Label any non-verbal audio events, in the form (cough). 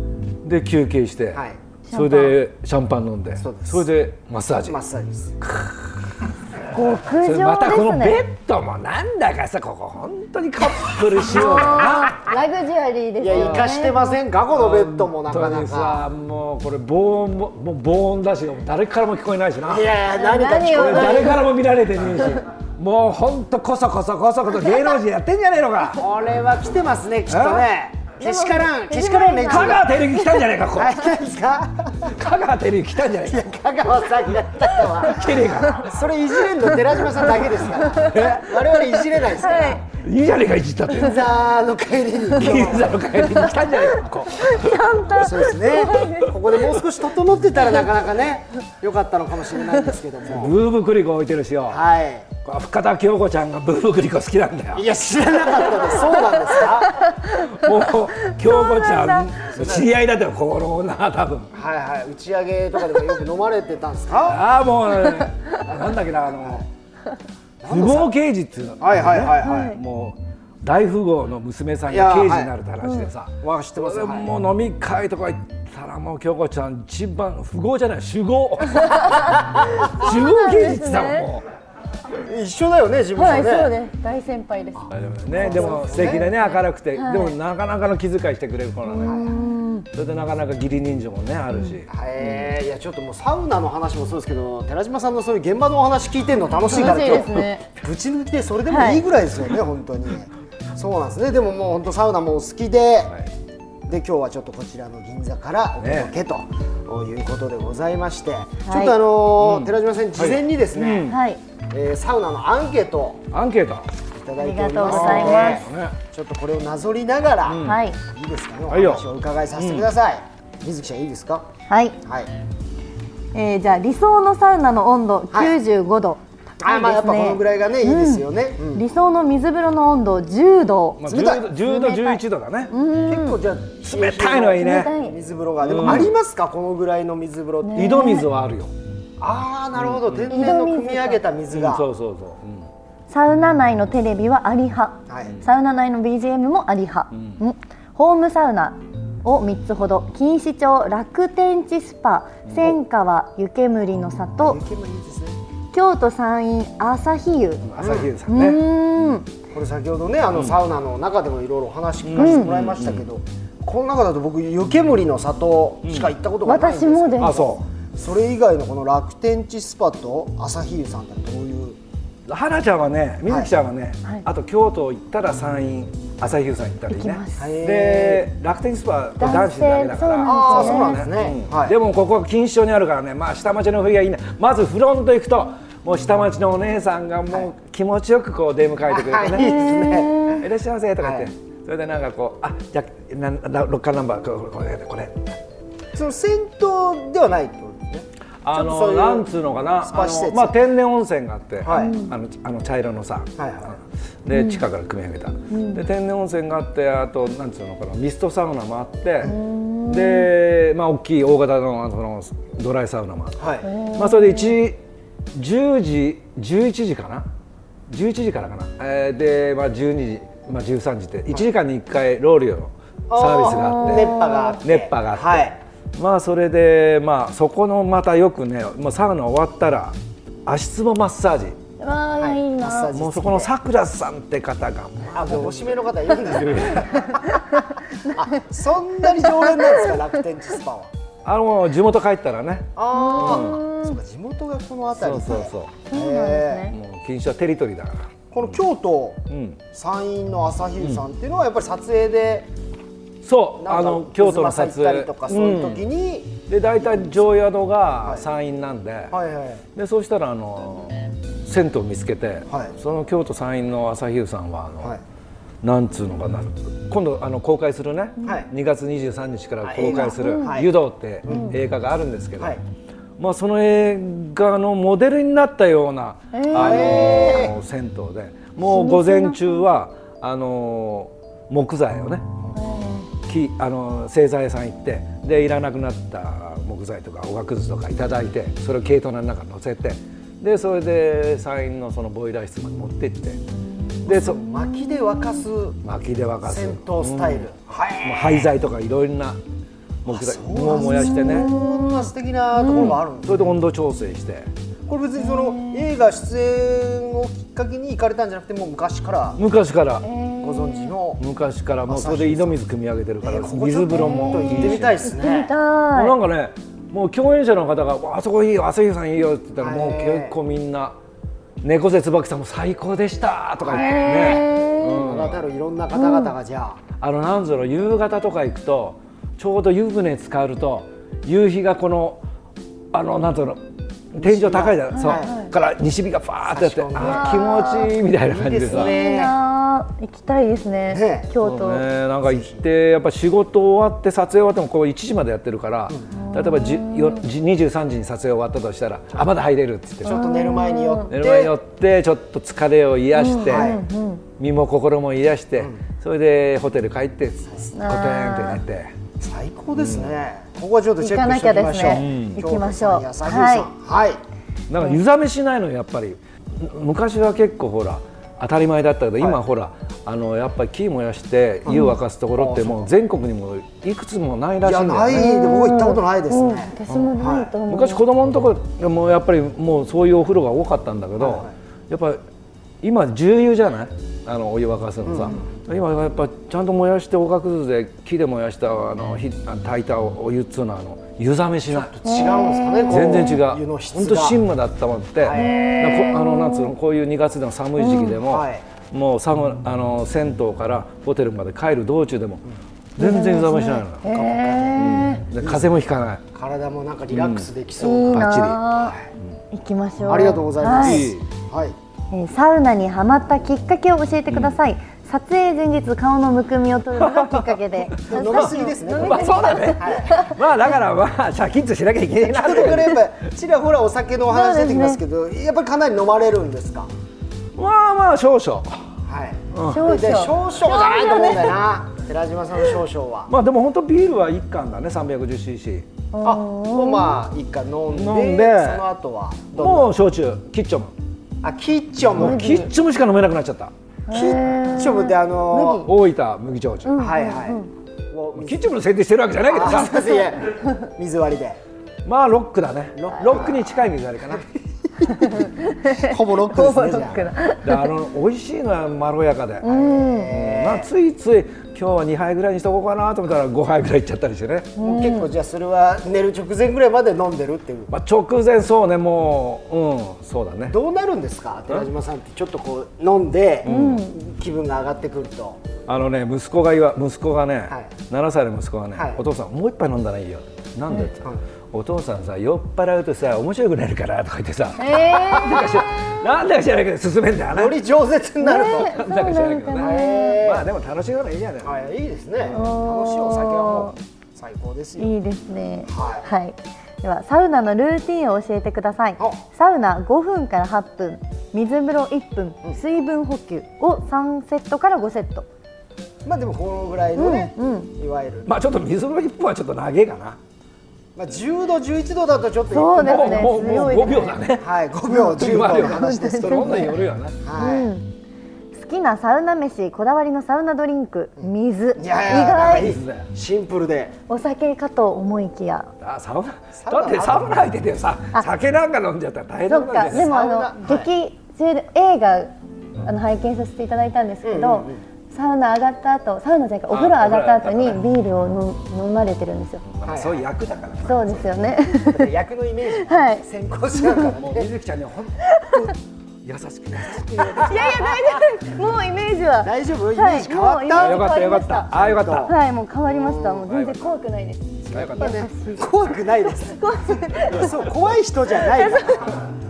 で休憩して、はいそれでシャンパン飲んでそうですれでマッサージマッサージです極上でそれまたこのすベねッドもなんだかさここ本当にカップル (laughs) 仕様だなラグジュアリーですいやよ生かねしてませんかこのベッドもなか本当なにかさもうこれ防音ももう防音だし誰からも聞こえないしないやいや何か聞何こをえない誰からも見られてねえしもう本当こそこそこそこそ芸能人やってんじゃねえのかこれは来てますねきっとねけしからんでもけしからん連中が香川照之来たんじゃねえかここはい何ですか香川照之来たんじゃねえ香川さんになったのはか来てねえかそれいじれんの寺島さんだけですから我々いじれないですから、はいいいじゃねえかいじったって銀座の帰りに銀座の帰りに来たんじゃねえかここそうですねここでもう少し整ってたらなかなかね良かったのかもしれないんですけどもブーブクリコ置いてるしよはこれ深田恭子ちゃんがブーブクリコ好きなんだよいいや知らなかったですそうなんですかもう京子ちゃん知り合いだったよこの女は多分はいはい打ち上げとかでもよく飲まれてたんですかああもうなんだっけなあの不合刑事っていうのがあはるいんだはいよねはいはもう大富豪の娘さんが刑事になるって話でさ、いわ知ってますそれよ、はい、もう飲み会とか行ったらもう京子ちゃん一番富豪じゃない主豪主豪刑事ってさもう一緒だよね事務はい所ね、そうです大先輩です大丈夫だよねでも素敵でね明るくて、でもなかなかの気遣いしてくれる子なのよそれでなかなか義理人情もねあるし、えー、いやちょっともうサウナの話もそうですけど寺島さんのそういう現場のお話聞いてるの楽しいから楽しいですね今日ぶち抜きでそれでもいいぐらいですよね、本当にそうなんですねでももう本当サウナもお好きで、はいで今日はちょっとこちらの銀座からお届けということでございまして、ちょっとあのー寺島さん事前にですね、はいえーサウナのアンケートアンケートいただいておりますありがとうございまのでねちょっとこれをなぞりながら、はいいいですかねおはいよ話をお伺いさせてください、水木ちゃんいいですかはいはいえーじゃあ理想のサウナの温度はい95度高いですあまね、あやっぱこのぐらいがねいいですよね、うん理想の水風呂の温度10度、まあ、冷たい10度10度11度だね、結構じゃあ冷たいのはいい冷ねたい水風呂がでもありますか、このぐらいの水風呂って、井戸水はあるよ、ああなるほど、天然の汲み上げた水が、そうそうそう、うんサウナ内のテレビはアリ派、はいサウナ内の BGM もアリ派、んホームサウナを3つほど錦糸町楽天地スパ千川湯煙の里湯煙いいですね京都山陰朝日湯朝日さんね、うんこれ先ほどねあのサウナの中でもいろいろお話聞かせてもらいましたけど、この中だと僕湯煙の里しか行ったことがないんです私けど、もですあそそれ以外のこの楽天地スパと朝日湯さんってどういうう花ちゃんはね水木ちゃんはね、はいあと京都行ったら山陰朝日さん行ったらいい行ねきますで楽天スパは男子だけだからああ男ー性そそううななでんんですすね、うんでもここ錦糸町にあるからね、まあ、下町の冬がいいねまずフロント行くともう下町のお姉さんがもう気持ちよくこう出迎えてくれていいですねね「いらっしゃいませ」とか言って、はいそれでなんかこう「あじゃあななロッカーナンバーこれこれこれ」その銭湯ではないってことですねあちょっとそうのいうなんつうのかなスパ施設あのまあ、天然温泉があって、はいあのあの茶色のさ、はいはで地下から組み上げた、で天然温泉があってあとなんつうのかなミストサウナもあってで、まあ、大きい大型のあのそのドライサウナもあって、はい、まあ、それで1 10時11時かな11時からかな、えーで、まあ、12時、まあ、13時って1時間に1回ローリュのサービスがあって熱波があって熱波があってはいまあそれでまあそこのまたよくねもうサウナ終わったら足つぼマッサージわあ、い、いマッサーなジもうそこのさくらさんって方があもうおしめの方いるんです (laughs) よあそんなに常連なんですか楽天地スパはあの地元帰ったらねあーあそうか地元がこの辺そりうでそうそそうなんですねうもう錦糸はテリトリーだからこの京都、ん山陰の朝日湯さんっていうのはやっぱり撮影で、そうなんかあの京都の撮太秦行った影りとかそういう時に、うんで大体常宿がい山陰なんで、はいはいでそうしたらあの銭湯見つけて、はいその京都山陰の朝日湯さんはあの、はいなんつうのかな今度あの公開するね、はい2月23日から公開あ映する画は「い湯道」って映画があるんですけど、はいまあ、その映画のモデルになったような、あの銭湯でもう午前中はあの木材をねきあの製材屋さん行ってでいらなくなった木材とかおがくずとかいただいてそれを軽トラの中に乗せてでそれで山陰のそのボイラー室まで持って行ってでそ薪で沸かす薪で沸かす戦闘スタイル、はいもう廃材とかいろんな木材を燃やしてねこんな素敵なところがあるんですそれで温度調整してこれ別にその映画出演をきっかけに行かれたんじゃなくてもう昔から昔からご存知の、昔からもうそれで井戸水汲み上げてるからえーここ水風呂もちょっと行ってみたいです行ってねみたいもうなんかねもう共演者の方がわ「あそこいいよ朝日さんいいよ」って言ったらもうはい結構みんな「猫背椿さんも最高でした」とか言ってね、うん名だたるいろんな方々がじゃあ、あのなんぞの夕方とか行くとちょうど湯船浸かると夕日がこのあのなんぞの天井高いじゃない、そう、はから西日がファーってやって差し込んであー気持ちいいみたいな感じでさ。いいいいなあ行きたいですねねえ京そう都、ね、なんか行ってやっぱ仕事終わって撮影終わってもこう1時までやってるから、例えばじよじ23時に撮影終わったとしたらあまだ入れるっつってちょっと寝る前に寄って寝る前に寄ってちょっと疲れを癒して、はい身も心も癒して、それでホテル帰ってコテンってなって最高ですね、ここはちょっとチェックしていきましょう、行かなきゃですね京都行きましょさうんやさんはい、なんか湯冷めしないのやっぱりむ昔は結構ほら当たり前だったけど、今ほらあのやっぱり木燃やして湯沸かすところってもう全国にもいくつもないらいしいやんだよないね。で僕行ったことないですうん、ね、私もないと思う、昔子供のところもやっぱりもうそういうお風呂が多かったんだけど、やっぱ今重油じゃないあのお湯沸かすのさ、今はやっぱちゃんと燃やしておがくずで木で燃やしたあの火あ炊いたお湯っつうのはあの湯冷めしな違いうんですかねこう全然違湯うの質本が当芯まで温まってなんかこあのなんつうのこういう2月での寒い時期でも、うんはいもう寒あの銭湯からホテルまで帰る道中でも全然湯冷めしないのよ、へえで風邪もひかない体もなんかリラックスできそう、いいバッチリなあ行きましょうありがとうございます、ははいいはい、えーサウナにハマったきっかけを教えてください、撮影前日顔のむくみを取るのがきっかけで飲みすぎですね飲みこれまあそうだね。 (laughs) まあだからまあシャキッとしなきゃいけないなこれから (laughs) やっぱちらほらお酒のお話出てきますけどやっぱりかなり飲まれるんですかまあまあ少々。はい、少々で少々じゃないと思うんだよな寺島さんの少々はまあでも本当ビールは一缶だね 310cc。あもうまあ一回飲んで飲んでその後はどんなもう焼酎キッチョム。あキッチョもムうキッチョムしか飲めなくなっちゃった。キッチョムってあの大分麦焼酎。はいはいをキッチョムの設定してるわけじゃないけどあすいまさ。せんいや水割りでまあロックだね。ロックロックに近い水ありかな。 (laughs) ほぼロックですねじゃであの美味しいのはまろやかで。うんまあついつい今日は2杯ぐらいにしとこうかなと思ったら5杯ぐらいいっちゃったりしてね。あもう結構じゃあそれは寝る直前ぐらいまで飲んでるっていうまあ直前そうねもううんそうだね。どうなるんですか寺島さんってちょっとこう飲んで気分が上がってくるとあのね息子が言わ息子がね、はい7歳の息子がね、はいお父さんもう一杯飲んだらいいよなんでって、はいお父さんさ酔っ払うとさ面白くなるからとか言ってさえーなんか知らなんだか知らないけど進めんだよよねり饒舌になると、なんだか知らないけどねへーまあでも楽しいからいいじゃない、はい、いいですね。楽しいお酒はもう最高ですよ。いいですねははい、ではサウナのルーティンを教えてくださいおサウナ5分から8分水風呂1分、水分補給を3セットから5セットまあでもこのぐらいのね、いわゆるまあちょっと水風呂一本はちょっと長えかなまあ10度11度だとちょっとそうですねもうもうも強ういですね5秒だねはい、5秒10まあ秒でもの話ですけそどんもなんね。よるよねは好きなサウナ飯こだわりのサウナドリンク水い。意いやいやなんかいいで外すね。シンプルで。お酒かと思いきやあサウナウナだってサウナ入っててさあ酒なんか飲んじゃったら大変そなっことなかんだでよもサあの、ウナは劇中で映画あの拝見させていただいたんですけど、サウナ上がった後サウナじゃないかお風呂上がった後にビールを飲飲まれてるんですよまあそういう役だからさそうですよね役のイメージ。はい先行しながらもねう。水木ちゃんには本当優しく優しくいやいや大丈夫もうイメージは大丈夫はいイメージ変わったよかったよかった。あーよかった。はいもう変わりましたもう全然怖くないですよかったね。怖くないです。そう、怖い人じゃないから。